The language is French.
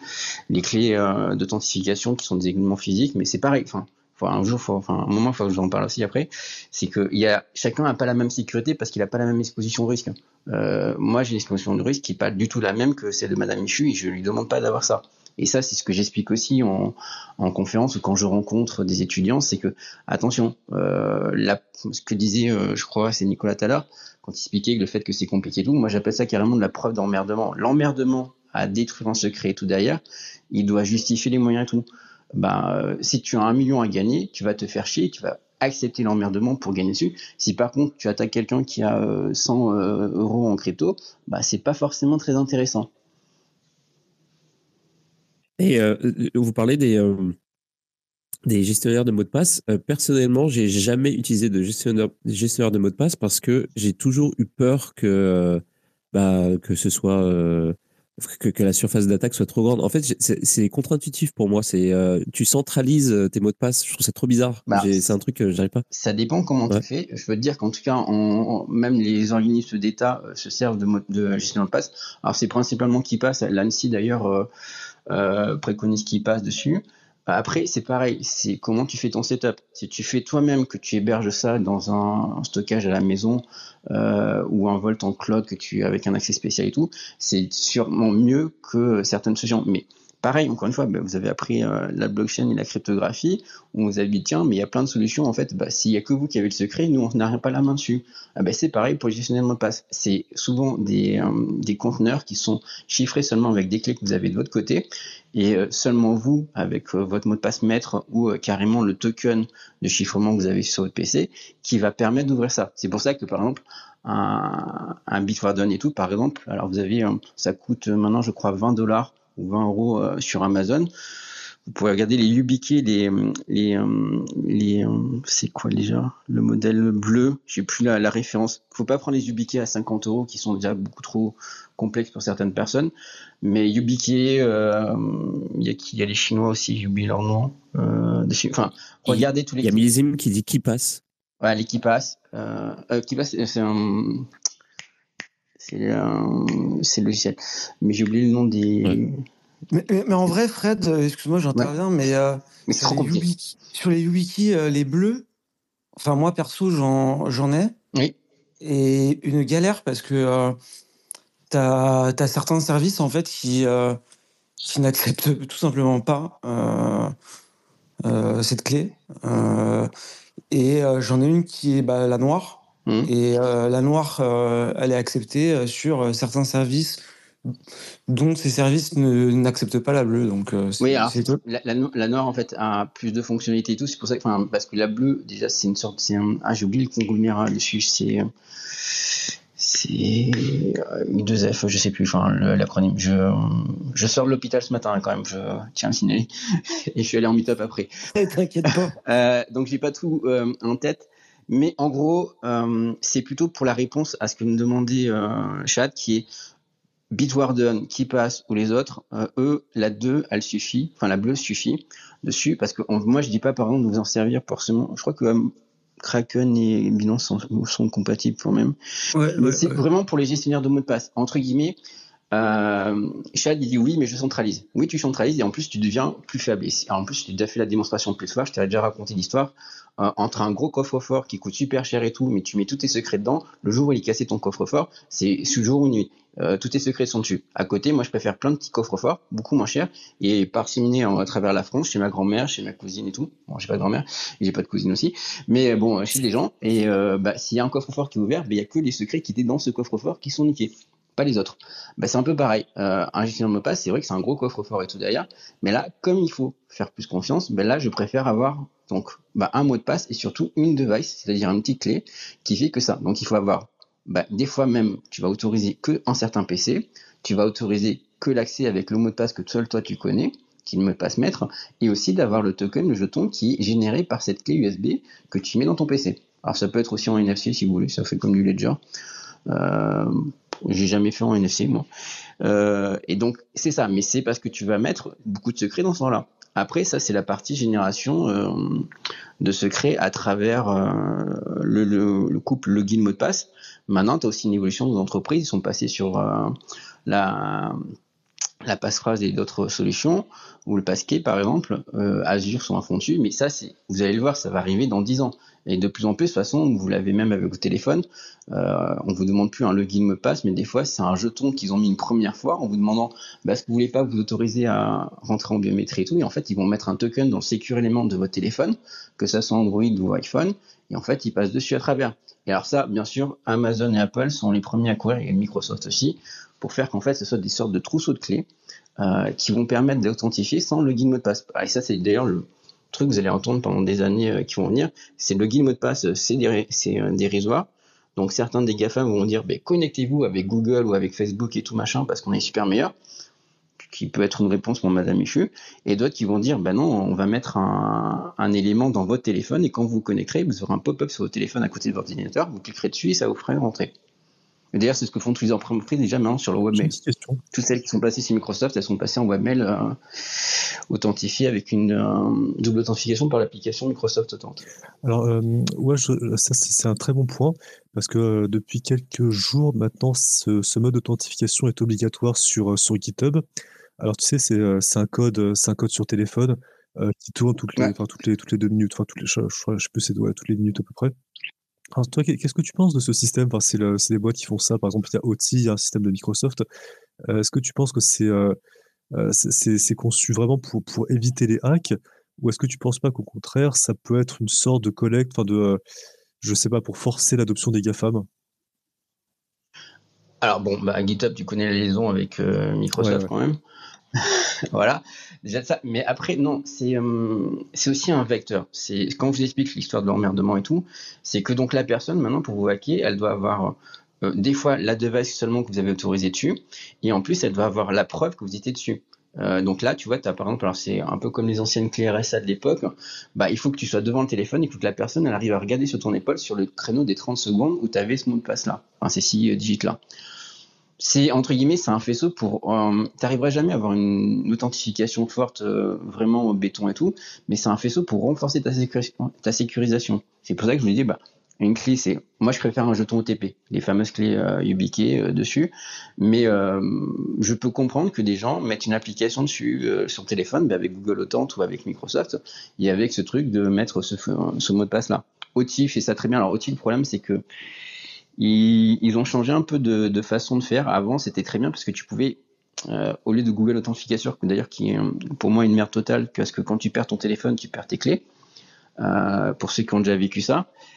les clés euh, d'authentification qui sont des éléments physiques, mais c'est pareil. Enfin, un jour, faut, enfin, un moment, faut que j'en parle aussi après, c'est que y a, chacun n'a pas la même sécurité parce qu'il n'a pas la même exposition au risque. Euh, moi, j'ai une exposition de risque qui n'est pas du tout la même que celle de Madame Michu et je lui demande pas d'avoir ça. Et ça, c'est ce que j'explique aussi en, en, conférence ou quand je rencontre des étudiants, c'est que, attention, euh, ce que disait, euh, je crois, c'est Nicolas Tallard, quand il expliquait le fait que c'est compliqué et tout, moi j'appelle ça carrément de la preuve d'emmerdement. L'emmerdement à détruire un secret et tout derrière, il doit justifier les moyens et tout ben, si tu as un million à gagner, tu vas te faire chier, tu vas accepter l'emmerdement pour gagner dessus. Si par contre tu attaques quelqu'un qui a 100 euh, euh, euros en crypto, bah c'est pas forcément très intéressant. Et vous parlez des, gestionnaires de mots de passe. personnellement, j'ai jamais utilisé de gestionnaire, gestionnaire de mots de passe parce que j'ai toujours eu peur que, bah, que ce soit que, la surface d'attaque soit trop grande. En fait, c'est contre-intuitif pour moi. C'est euh, tu centralises euh, tes mots de passe. Je trouve ça trop bizarre. Bah, c'est un truc que j'arrive pas. Ça dépend comment tu fais. Je veux te dire qu'en tout cas, même les organismes d'État euh, se servent de, de gestion de passe. Alors c'est principalement qui passe. L'ANSI d'ailleurs préconise qui passe dessus. Après, c'est pareil, c'est comment tu fais ton setup. Si tu fais toi-même, que tu héberges ça dans un, stockage à la maison euh, ou un Volt en cloud que tu avec un accès spécial et tout, c'est sûrement mieux que certaines solutions. Pareil, encore une fois, bah, vous avez appris euh, la blockchain et la cryptographie, on vous a dit, tiens, mais il y a plein de solutions, en fait, bah, s'il n'y a que vous qui avez le secret, nous, on n'a pas la main dessus. Ah, bah, c'est pareil pour le de mot de passe. C'est souvent des, euh, des conteneurs qui sont chiffrés seulement avec des clés que vous avez de votre côté, et euh, seulement vous, avec votre mot de passe maître ou carrément le token de chiffrement que vous avez sur votre PC, qui va permettre d'ouvrir ça. C'est pour ça que, par exemple, un, un Bitwarden et tout, par exemple, alors vous avez, ça coûte maintenant, je crois, 20 dollars ou 20 euros euh, sur Amazon. vous pourrez regarder les YubiKey, les, les, euh, les euh, c'est quoi déjà Le modèle bleu, j'ai plus la, la référence. Faut pas prendre les YubiKey à 50 euros qui sont déjà beaucoup trop complexes pour certaines personnes. Mais YubiKey, euh, il y, a, il y a les Chinois aussi, j'oublie leur nom. Euh, enfin, regardez tous les. Il y a Millésime qui dit qui passe. Ouais, les qui passe. Euh, qui passe, c'est un. C'est un, le logiciel. Mais j'ai oublié le nom des. Ouais. Mais, mais- mais en vrai, Fred, euh, excuse-moi, j'interviens, mais, euh, Mais sur, trop les sur YubiKey, euh, les bleus, enfin moi perso, j'en j'en ai. Oui. Et une galère parce que euh, t'as as certains services en fait qui, euh, qui n'acceptent tout simplement pas euh, euh, cette clé. Euh, et euh, j'en ai une qui est bah, la noire. Mhm. Et euh, la noire, euh, elle est acceptée euh, sur certains services dont ces services n'acceptent pas la bleue. Donc, Oui, alors. La, la, no- la noire, en fait, a plus de fonctionnalités et tout. C'est pour ça que, enfin, parce que la bleue, déjà, c'est une sorte, c'est un, ah, j'ai oublié le conglomérat dessus, c'est, c'est, euh, U2F, je sais plus, enfin, l'acronyme. Je, je sors de l'hôpital ce matin, quand même, je tiens à le signaler. et je suis allé en meet-up après. T'inquiète pas. Euh, donc j'ai pas tout euh, en tête, mais en gros, euh, c'est plutôt pour la réponse à ce que me demandait euh, Chad, qui est Bitwarden qui passe ou les autres, euh, eux, la 2, elle suffit, enfin la bleue suffit dessus, parce que on- moi je dis pas par exemple de vous en servir forcément, je crois que euh, Kraken et Binance sont, sont compatibles quand même. Ouais, c'est ouais. vraiment pour les gestionnaires de mots de passe. Entre guillemets, euh, Chad, il dit oui, mais je centralise. Oui, tu centralises et en plus, tu deviens plus faible. Et en plus, as déjà fait la démonstration plus fois. Je t'avais déjà raconté l'histoire euh, entre un gros coffre-fort qui coûte super cher et tout, mais tu mets tous tes secrets dedans. Le jour où il est cassé ton coffre-fort, c'est ce jour ou nuit. Euh, tous tes secrets sont dessus. À côté, moi, je préfère plein de petits coffres-forts, beaucoup moins chers, et parseminés en- à travers la France, chez ma grand-mère, chez ma cousine et tout. Bon, j'ai pas de grand-mère, j'ai pas de cousine aussi, mais euh, bon, chez des gens. Et euh, bah, s'il y a un coffre-fort qui est ouvert, bah, il y a que les secrets qui étaient dans ce coffre-fort qui sont niqués, les autres. Bah, c'est un peu pareil. Euh, un gestionnaire de mot de passe, c'est vrai que c'est un gros coffre-fort et tout derrière, mais là, comme il faut faire plus confiance, bah, là, je préfère avoir donc bah, un mot de passe et surtout une device, c'est-à-dire une petite clé qui fait que ça. Donc il faut avoir bah, des fois même, tu vas autoriser que un certain PC, tu vas autoriser que l'accès avec le mot de passe que seul toi tu connais, qui mot de passe maître, et aussi d'avoir le token, le jeton qui est généré par cette clé USB que tu mets dans ton PC. Alors ça peut être aussi en NFC si vous voulez, ça fait comme du Ledger. Euh, j'ai jamais fait en NFC moi. Euh, et donc c'est ça, mais c'est parce que tu vas mettre beaucoup de secrets dans ce sens-là. Après ça c'est la partie génération euh, de secrets à travers euh, le, le, le couple mot de passe. Maintenant tu as aussi une évolution des entreprises, ils sont passés sur la passphrase et d'autres solutions, ou le passkey par exemple, Azure sont à fond dessus, mais ça, vous allez le voir, ça va arriver dans 10 ans. Et de plus en plus, de toute façon, vous l'avez même avec vos téléphones, euh, on vous demande plus un login mot de passe, mais des fois, c'est un jeton qu'ils ont mis une première fois en vous demandant, bah, est-ce que vous voulez pas vous autoriser à rentrer en biométrie et tout, et en fait, ils vont mettre un token dans le secure element de votre téléphone, que ça soit Android ou iPhone, et en fait, ils passent dessus à travers. Et alors ça, bien sûr, Amazon et Apple sont les premiers à courir, et Microsoft aussi, pour faire qu'en fait, ce soit des sortes de trousseaux de clés euh, qui vont permettre d'authentifier sans login mot de passe. Et ça, c'est d'ailleurs le truc que vous allez entendre pendant des années euh, qui vont venir. C'est le login mot de passe, c'est c'est, euh, dérisoire. Donc certains des GAFA vont dire, ben, connectez-vous avec Google ou avec Facebook et tout machin parce qu'on est super meilleur qui peut être une réponse pour Madame Michu, et d'autres qui vont dire, ben non, on va mettre un, un élément dans votre téléphone, et quand vous vous connecterez, vous aurez un pop-up sur votre téléphone à côté de votre ordinateur, vous cliquerez dessus et ça vous fera rentrer. Et D'ailleurs, c'est ce que font toutes les entreprises déjà maintenant sur le webmail toutes celles qui sont passées chez Microsoft, elles sont passées en webmail euh, authentifiées avec une euh, double authentification par l'application Microsoft Authent. Alors, euh, ouais, je- ça c'est un très bon point parce que euh, depuis quelques jours maintenant, ce, ce mode d'authentification est obligatoire sur, euh, sur GitHub. Alors, tu sais, c'est euh, un code, un code sur téléphone qui tourne toutes les, Ouais. enfin, toutes les, toutes les deux minutes, enfin, toutes les, je, je, je sais plus, c'est ouais, toutes les minutes à peu près. Alors, toi, qu'est- qu'est-ce que tu penses de ce système? Enfin, c'est le- des boîtes qui font ça. Par exemple, il y a OT, il y a un système de Microsoft. Euh, Est-ce que tu penses que c'est euh, c'est- c'est conçu vraiment pour, pour éviter les hacks? Ou est-ce que tu penses pas qu'au contraire, ça peut être une sorte de collecte, enfin de, euh, je sais pas, pour forcer l'adoption des GAFAM? Alors bon, bah, GitHub, tu connais la liaison avec euh, Microsoft Ouais, ouais. quand même. voilà, déjà de ça. Mais après, non, c'est euh, c'est aussi un vecteur. C'est quand je vous explique l'histoire de l'emmerdement et tout, c'est que donc la personne maintenant pour vous hacker, elle doit avoir euh, des fois la device seulement que vous avez autorisé dessus, et en plus elle doit avoir la preuve que vous étiez dessus. Euh, donc là, tu vois, as, par exemple, alors c'est un peu comme les anciennes clés RSA de l'époque, bah, il faut que tu sois devant le téléphone et que la personne elle arrive à regarder sur ton épaule sur le créneau des 30 secondes où tu avais ce mot de passe là, enfin ces six digits là. C'est entre guillemets, c'est un faisceau pour. Euh, jamais à avoir une, authentification forte, euh, vraiment béton et tout, mais c'est un faisceau pour renforcer ta, ta sécurisation. C'est pour ça que je me dis, bah, une clé, c'est moi je préfère un jeton OTP, les fameuses clés euh, YubiKey euh, dessus, mais euh, je peux comprendre que des gens mettent une application dessus sur téléphone, avec Google Authent ou avec Microsoft, et avec ce truc de mettre ce, mot de passe là. OTI fait ça très bien. Alors OTI, le problème c'est que ils, ont changé un peu de, façon de faire. Avant, c'était très bien parce que tu pouvais au lieu de Google Authentification, d'ailleurs qui est pour moi une merde totale, parce que quand tu perds ton téléphone, tu perds tes clés. Pour ceux qui ont déjà vécu ça,